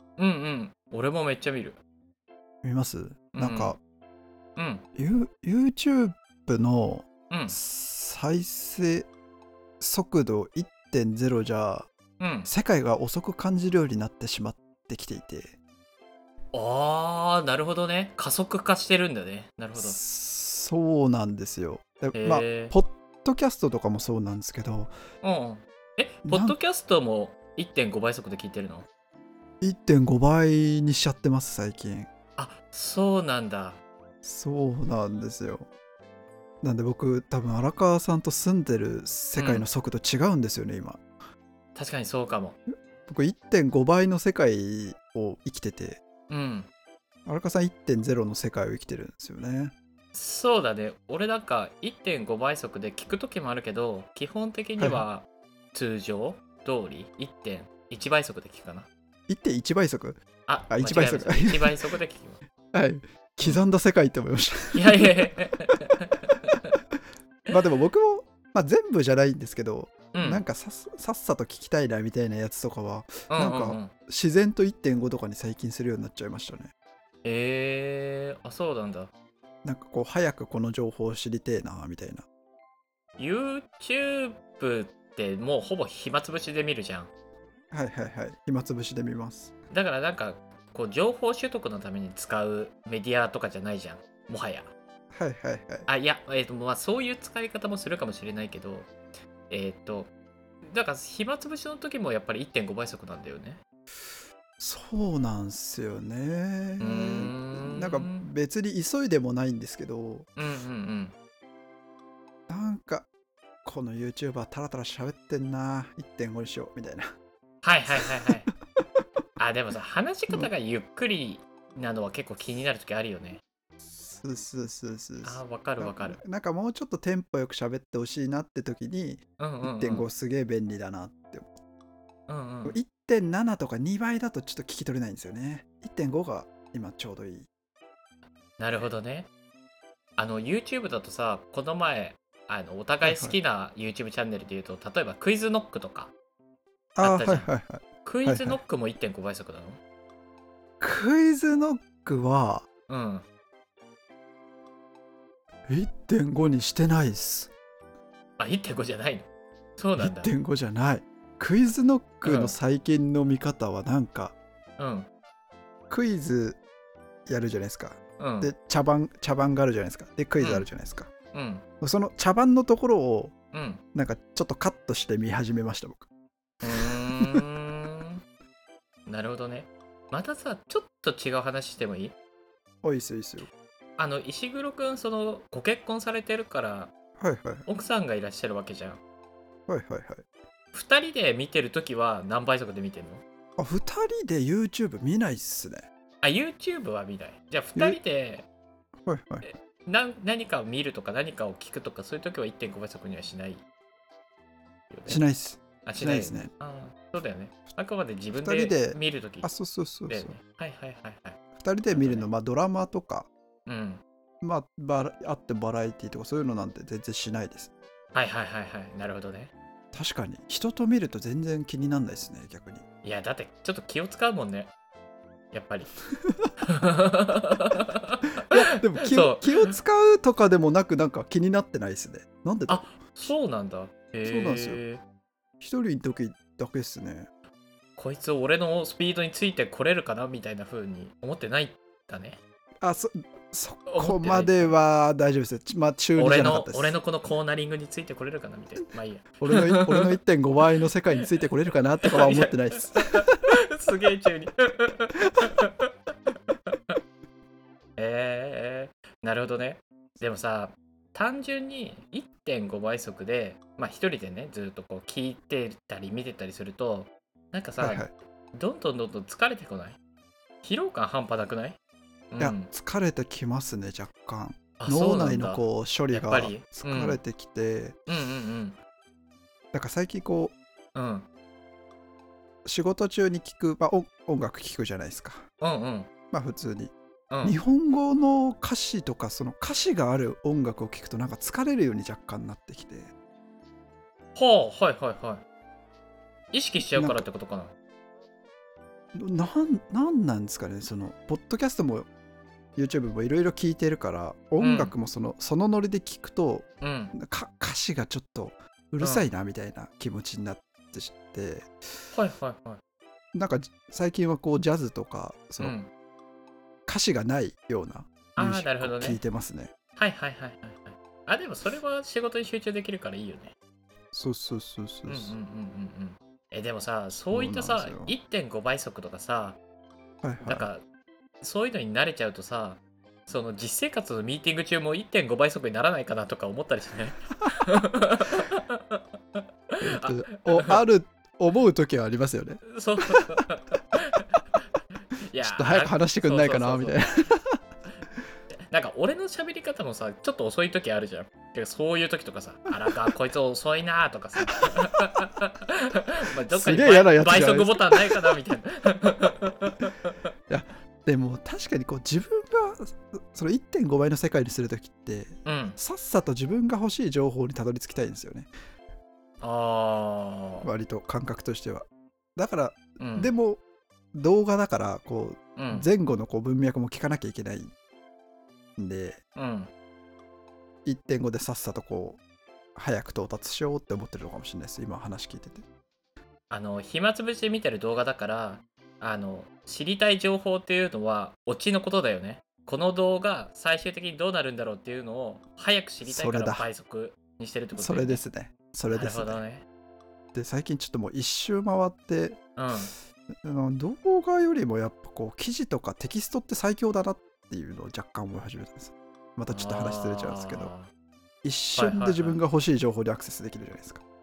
うんうん。俺もめっちゃ見る。見ますなんか、うん。ユ YouTube のうん。再生速度1.0じゃうん。世界が遅く感じるようになってしまってきていてあー、なるほどね。加速化してるんだね。なるほど。そうなんですよでへーまあポッドキャストとかもそうなんですけどうんうん。え、ポなんッドキャストも1.5倍速で聞いてるの1.5倍にしちゃってます最近あ、そうなんだ。そうなんですよなんで僕多分荒川さんと住んでる世界の速度違うんですよね、今確かにそうかも。僕1.5倍の世界を生きててうん。荒川さん1.0の世界を生きてるんですよねそうだね。俺なんか1.5倍速で聞くときもあるけど、基本的には通常通り1.1倍速で聞くかな。 1.1倍速あ、あ1倍速1倍速で聞きまはい刻んだ世界って思いましす。いやいやいや。 たまあでも僕も、まあ、全部じゃないんですけど、う ん、なんかさっさっさと聞きたいなみたいなやつとかはうんうんうんなんか自然と1.5とかに最近するようになっちゃいましたねえー、あ、そうなんだ。なんかこう早くこの情報を知りてえなみたいな YouTube ってもうほぼ暇つぶしで見るじゃん。はいはいはい暇つぶしで見ますだからなんか、こう、情報取得のために使うメディアとかじゃないじゃん。もはや。はいはいはいあ、いや、えっ、と、まあ、そういう使い方もするかもしれないけど、えっ、と、だから暇つぶしの時もやっぱり1.5倍速なんだよね。そうなんすよねーんなんか別に急いでもないんですけどうんうんうん。なんかこの YouTuber タラタラ喋ってんな1.5にしようみたいなはいはいはいはい。あ、でもさ、話し方がゆっくりなのは結構気になる時あるよね。スースースースースーあ、わかるわかる。なんかもうちょっとテンポよく喋ってほしいなって時にうんうん、うん。 1.5すげえ便利だなって思うんう、うん。 1.7とか2倍だとちょっと聞き取れないんですよね1.5が今ちょうどいいなるほどね。あの YouTube だとさ、この前、あのお互い好きな YouTube チャンネルで言うと、例えばクイズノックとか、あああっーたじはいゃんはいはいクイズノックも1.5倍速なの、クイズノックはうん。 1.5にしてないっすあ、1.5じゃないのそうなんだ。 1.5じゃないクイズノックうのん最近の見方はなんか、うん。クイズやるじゃないですかうん。で茶番茶番があるじゃないですかでクイズあるじゃないですか、うん。その茶番のところをうん。なんかちょっとカットして見始めました僕うーん。 なるほどね。またさ、ちょっと違う話してもいいおいいっすよいいっすよあの、石黒くん、その、ご結婚されてるから、はいはい奥さんがいらっしゃるわけじゃん。はいはいはい2人で見てるときは何倍速で見てるのあ2人で YouTube 見ないっすねあ、YouTube は見ない。じゃあ、2人ではいはい何何かを見るとか何かを聞くとか、そういうときは1.5倍速にはしないよね。しないっすあしないですねああそうだよね。あくまで自分二人でで見るときあだよそうそうそうそう、ね。はいはいはいはい。 2人で見るのまあドラマとかうん。まあバラあってバラエティとかそういうのなんて全然しないですはいはいはいはい。なるほどね。確かに人と見ると全然気になんないですね逆 にいや、だってちょっと気を使うもんね。やっぱり。いやでも気 そをう気を使うとかでもなくなんか気になってないですねなんでだあそうなんだ。へえそうなんですよ。一人の時だけっすねこいつ俺のスピードについてこれるかなみたいな風に思ってないんだね。あそそ思こってないまでは大丈夫ですよちまあ中二じ俺ゃなかっのたです俺のこのコーナリングについてこれるかなみたいな。 まあいいや。俺の い俺の1.5倍の世界についてこれるかなとかは思ってないです すげえ急に。 えー、なるほどね。でもさ、単純に1.5倍速で、まあ一人でね、ずっとこう聞いてたり見てたりすると、なんかさ、はい、はいどんどんどんどん疲れてこない疲労感半端なくない、うん、いや疲れてきますね若干あ脳内のそうこう処理やっぱがりうん疲れてきて、なんだ。うんなんか最近こうんうん。う仕事中に聞く、まあ、音音楽聞くじゃないですかうんうんまあ普通に、うん。うん日本語の歌詞とかその歌詞がある音楽を聞くとなんか疲れるように若干なってきてはあ、はいはいはい。意識しちゃうからってことかななんなんなんですかねそのポッドキャストも YouTube もいろいろ聞いてるから音楽もその,、そのノリで聞くとうんか歌詞がちょっとうるさいなみたいな気持ちになってして、はいはいはいなんかじ最近はこうジャズとかそうの、ん歌詞がないようなあーミュージなるほックどをね聞いてますねはいはいはいはいはいあでもそれは仕事に集中できるからいいよねそうそうそうそううんうんうんそう、うんうんえでもさそういったさそうなんで1.5倍速とかさはいはいなんかそういうのに慣れちゃうとさその実生活のミーティング中も1.5倍速にならないかなとか思ったりしない えっとおある思う時はありますよね そういやちょっと早く話してくんないかなみたいなな なんか俺の喋り方もさちょっと遅い時あるじゃんてかそういう時とかさ「あらかこいつ遅いな」とかさ まあどっかすにげえ嫌なやつじゃないで倍すか速ボタンないかなみたいな でも確かにこう自分がその1.5倍の世界にする時ってうんさっさと自分が欲しい情報にたどり着きたいんですよねああ、割と感覚としてはだから、うん、でも動画だからこううん、前後のこう文脈も聞かなきゃいけないんでうん、 1.5でさっさとこう早く到達しようって思ってるのかもしれないです今話聞いててあの暇つぶしで見てる動画だからあの知りたい情報っていうのはオチのことだよねこの動画最終的にどうなるんだろうっていうのを早く知りたいかそれらだ倍速にしてるってことそだよれねですねそれですなるほねどねで最近ちょっともう一周回ってうんあの動画よりもやっぱこう記事とかテキストって最強だなっていうのを若干思い始めたんですまたちょっと話ずれちゃうんですけどあ一瞬で自分が欲しい情報にアクセスできるじゃないですか、ー